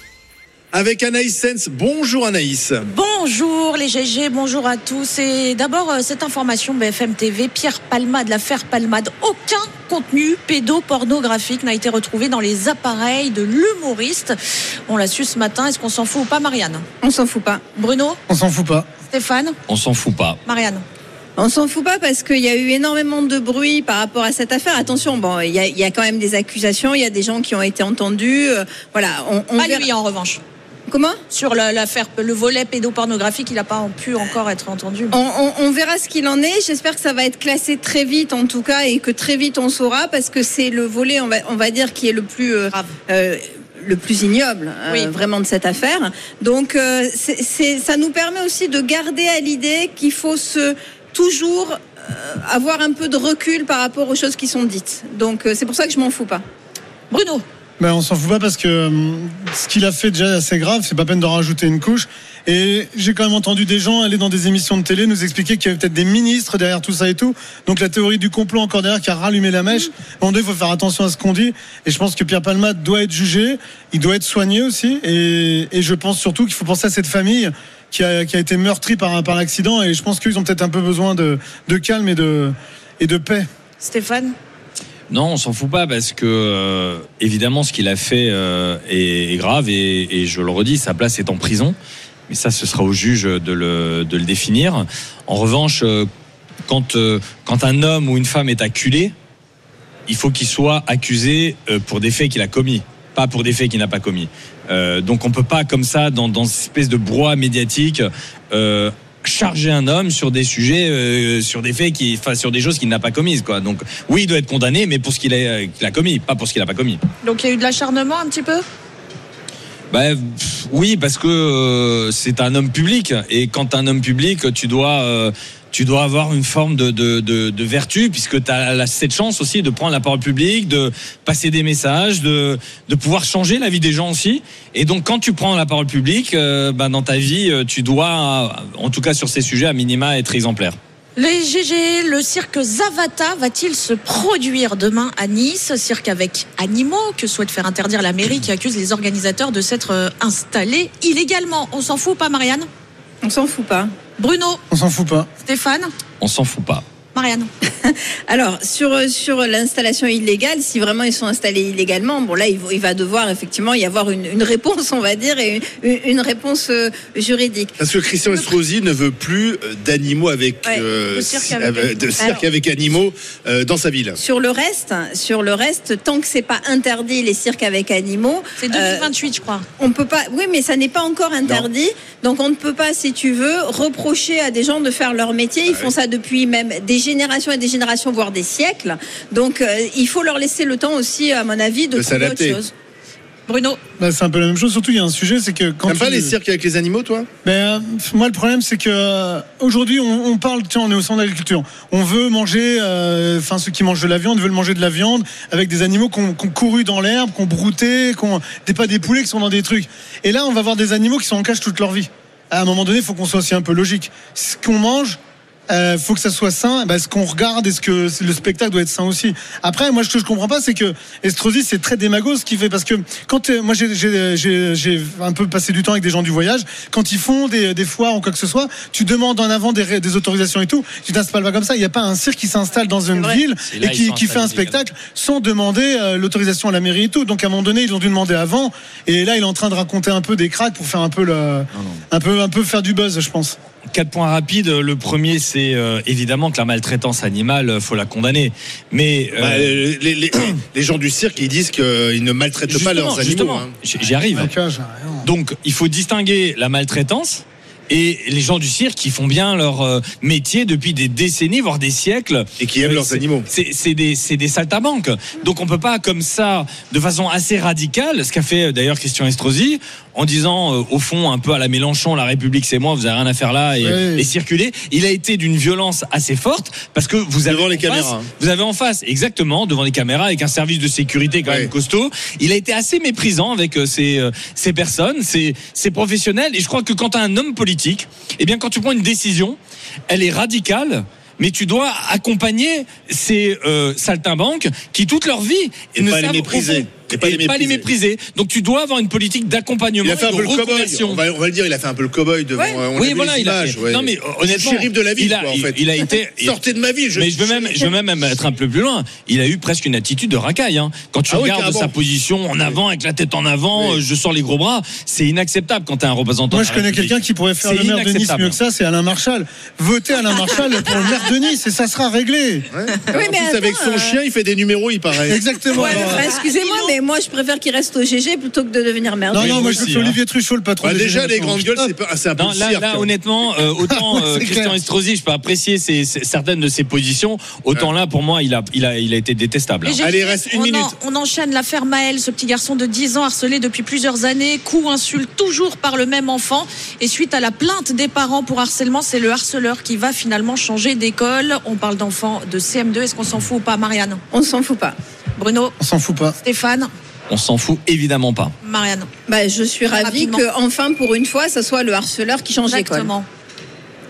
Avec Anaïs Sens. Bonjour Anaïs. Bonjour les GG, bonjour à tous. Et d'abord, euh, cette information BFM TV, Pierre Palmade, l'affaire Palmade. Aucun contenu pédopornographique n'a été retrouvé dans les appareils de l'humoriste. On l'a su ce matin. Est-ce qu'on s'en fout ou pas, Marianne On s'en fout pas. Bruno On s'en fout pas. Stéphane On s'en fout pas. Marianne On s'en fout pas parce qu'il y a eu énormément de bruit par rapport à cette affaire. Attention, bon, il y a, il y a quand même des accusations, il y a des gens qui ont été entendus. euh, voilà, on, on Pas verra- lui, en revanche. Comment Sur la- l'affaire, le volet pédopornographique, il n'a pas pu encore être entendu. on, on- on verra ce qu'il en est. J'espère que ça va être classé très vite, en tout cas, et que très vite on saura, parce que c'est le volet, on va, on va dire, qui est le plus euh, Grave. euh, le plus ignoble euh, Oui. vraiment de cette affaire. Donc euh, c'est- c'est- ça nous permet aussi de garder à l'idée qu'il faut se toujours euh, avoir un peu de recul par rapport aux choses qui sont dites. Donc euh, c'est pour ça que je m'en fous pas. Bruno Mais Ben, on s'en fout pas parce que hum, ce qu'il a fait déjà est assez grave, c'est pas peine de rajouter une couche. Et j'ai quand même entendu des gens aller dans des émissions de télé nous expliquer qu'il y avait peut-être des ministres derrière tout ça et tout. Donc la théorie du complot encore derrière qui a rallumé la Mm. mèche. Bon, il faut faire attention à ce qu'on dit. Et je pense que Pierre Palmade doit être jugé, il doit être soigné aussi. Et, et je pense surtout qu'il faut penser à cette famille qui a, qui a été meurtrie par, un- par l'accident. Et je pense qu'ils ont peut-être un peu besoin de, de calme et de, et de paix. Stéphane Non, on s'en fout pas parce que euh, évidemment ce qu'il a fait euh, est, est grave et, et je le redis, sa place est en prison. Mais ça, ce sera au juge de le, de le définir. En revanche, euh, quand, euh, quand un homme ou une femme est acculé, il faut qu'il soit accusé euh, pour des faits qu'il a commis, pas pour des faits qu'il n'a pas commis. Euh, donc on peut pas comme ça, dans, dans cette espèce de broie médiatique, euh, charger un homme sur des sujets, euh, sur des faits qui, enfin, sur des choses qu'il n'a pas commises, quoi. Donc oui, il doit être condamné, mais pour ce qu'il a, euh, qu'il a commis, pas pour ce qu'il n'a pas commis. Donc il y a eu de l'acharnement un petit peu Bah, pff, oui, parce que euh, c'est un homme public et quand t'es un homme public, tu dois euh, tu dois avoir une forme de, de, de, de vertu puisque tu as cette chance aussi de prendre la parole publique, de passer des messages, de, de pouvoir changer la vie des gens aussi. Et donc quand tu prends la parole publique, euh, bah, dans ta vie, euh, tu dois, euh, en tout cas sur ces sujets, à minima être exemplaire. Les GG, le cirque Zavata va-t-il se produire demain à Nice Cirque avec animaux que souhaite faire interdire la mairie qui accuse les organisateurs de s'être euh, installés illégalement. On s'en fout pas, Marianne On s'en fout pas. Bruno, On s'en fout pas. Stéphane, On s'en fout pas. Marianne. Alors sur euh, sur l'installation illégale, si vraiment ils sont installés illégalement, bon là il, va- il va devoir effectivement y avoir une, une réponse, on va dire, et une, une réponse euh, juridique. Parce que Christian Estrosi ne veut plus euh, d'animaux avec, Ouais, euh, de cirque si- avec euh, animaux. de cirque avec animaux euh, dans sa ville. Sur le reste, sur le reste, tant que c'est pas interdit les cirques avec animaux, C'est euh, 2028, je crois. on peut pas. Oui, mais ça n'est pas encore interdit, donc on ne peut pas, si tu veux, reprocher à des gens de faire leur métier. Ils font ça depuis même des générations et des générations, voire des siècles. Donc euh, il faut leur laisser le temps aussi, à mon avis, de, De trouver autre s'adapter. chose. Bruno, Bah, c'est un peu la même chose. Surtout, il y a un sujet, c'est que quand T'aimes pas tu- les cirques avec les animaux, toi Ben, euh, moi, le problème, c'est que euh, aujourd'hui, on, on parle, tiens, on est au centre de l'agriculture. On veut manger, euh, enfin, ceux qui mangent de la viande veulent manger de la viande avec des animaux qu'on qu'on couru dans l'herbe, qu'on brouté, qu'on des pas des poulets qui sont dans des trucs. Et là, on va voir des animaux qui sont en cage toute leur vie. À un moment donné, il faut qu'on soit aussi un peu logique. Ce qu'on mange, euh, faut que ça soit sain. Bah, ce qu'on regarde et ce que le spectacle doit être sain aussi. Après, moi, ce que je comprends pas, c'est que Estrosi, c'est très démago ce qu'il fait parce que quand euh, moi j'ai- j'ai j'ai- j'ai un peu passé du temps avec des gens du voyage, quand ils font des, des foires ou quoi que ce soit, tu demandes en avant des, ré- des autorisations et tout. Tu t'installes pas comme ça. Il n'y a pas un cirque qui s'installe dans une vrai. ville C'est là, et ils qui, sont qui fait un installés spectacle sans demander euh, l'autorisation à la mairie et tout. Donc à un moment donné, ils l'ont dû demander avant. Et là, il est en train de raconter un peu des cracks pour faire un peu le, un peu un peu faire du buzz, je pense. Quatre points rapides. Le premier, c'est euh, évidemment que la maltraitance animale, euh, faut la condamner. Mais euh, Bah, euh, les, les- les gens du cirque, ils disent qu'ils ne maltraitent justement, pas leurs animaux. justement, hein. j- j'y arrive. La cage, euh, rien. Donc, il faut distinguer la maltraitance et les gens du cirque qui font bien leur euh, métier depuis des décennies, voire des siècles. Et qui aiment Euh, leurs c'est- animaux. C'est c'est des, c'est des saltimbanques. Donc, on peut pas, comme ça, de façon assez radicale, ce qu'a fait euh, d'ailleurs Christian Estrosi, en disant, euh, au fond, un peu à la Mélenchon, la République, c'est moi, vous avez rien à faire là, et, Oui. et circuler. Il a été d'une violence assez forte, parce que vous avez Devant les en face- caméras. hein. vous avez en face, exactement, devant les caméras, avec un service de sécurité quand Ouais. même costaud. Il a été assez méprisant avec euh, ces, euh, ces personnes, ces, ces professionnels. Et je crois que quand tu as un homme politique, eh bien, quand tu prends une décision, elle est radicale. mais tu dois accompagner ces euh, saltimbanques qui toute leur vie Et ne pas les savent au mépriser. fond- Et pas les pas les mépriser. Donc tu dois avoir une politique d'accompagnement Il a fait et un de peu le cowboy. reconversion. On va, on va le dire, il a fait un peu le cowboy devant. Ouais. euh, On a oui, vu voilà, les il a. images, fait- ouais. Non mais euh, Je suis honnêtement, shérif de la ville, il a, quoi, en il- fait. il a été. il- Sortez de ma ville. je- mais je veux même, je veux même être un peu plus loin. Il a eu presque une attitude de racaille. hein. Quand tu Ah oui, regardes carrément. sa position en avant avec la tête en avant, Oui. euh, je sors les gros bras. C'est inacceptable quand t'es un représentant. Moi, de je la connais République. quelqu'un qui pourrait faire C'est le maire de Nice inacceptable. mieux que ça, c'est Alain Marchal. Votez Alain Marchal pour le maire de Nice et ça sera réglé. Oui, En mais plus, avec attends, son euh, chien, il fait des numéros, il paraît. Exactement. Ouais, Alors, enfin, Ah, Excusez-moi, mais moi je préfère qu'il reste au GG plutôt que de devenir maire. non, Oui, non, moi moi, je veux aussi, que Olivier Truchot, le patron. Bah, des déjà, Jeunes les Enfants. grandes gueules, c'est pas- c'est un peu Non, le là, cirque. hein. là, honnêtement, euh, autant euh, C'est Christian clair. Estrosi, je peux apprécier ses- ses- certaines de ses positions, autant là, pour moi, il a, il a, il a été détestable. Les hein. GGS, Allez, reste une on en- minute. on enchaîne l'affaire Maël, ce petit garçon de 10 ans harcelé depuis plusieurs années, coup, insulte toujours par le même enfant. Et suite à la plainte des parents pour harcèlement, c'est le harceleur qui va finalement changer d'école. On parle d'enfants de CM2. Est-ce qu'on s'en fout ou pas, Marianne On s'en fout pas. Bruno On s'en fout pas. Stéphane On s'en fout évidemment pas. Marianne. Bah, je suis ravie Rapidement. que enfin pour une fois, ça soit le harceleur qui change d'école. Exactement.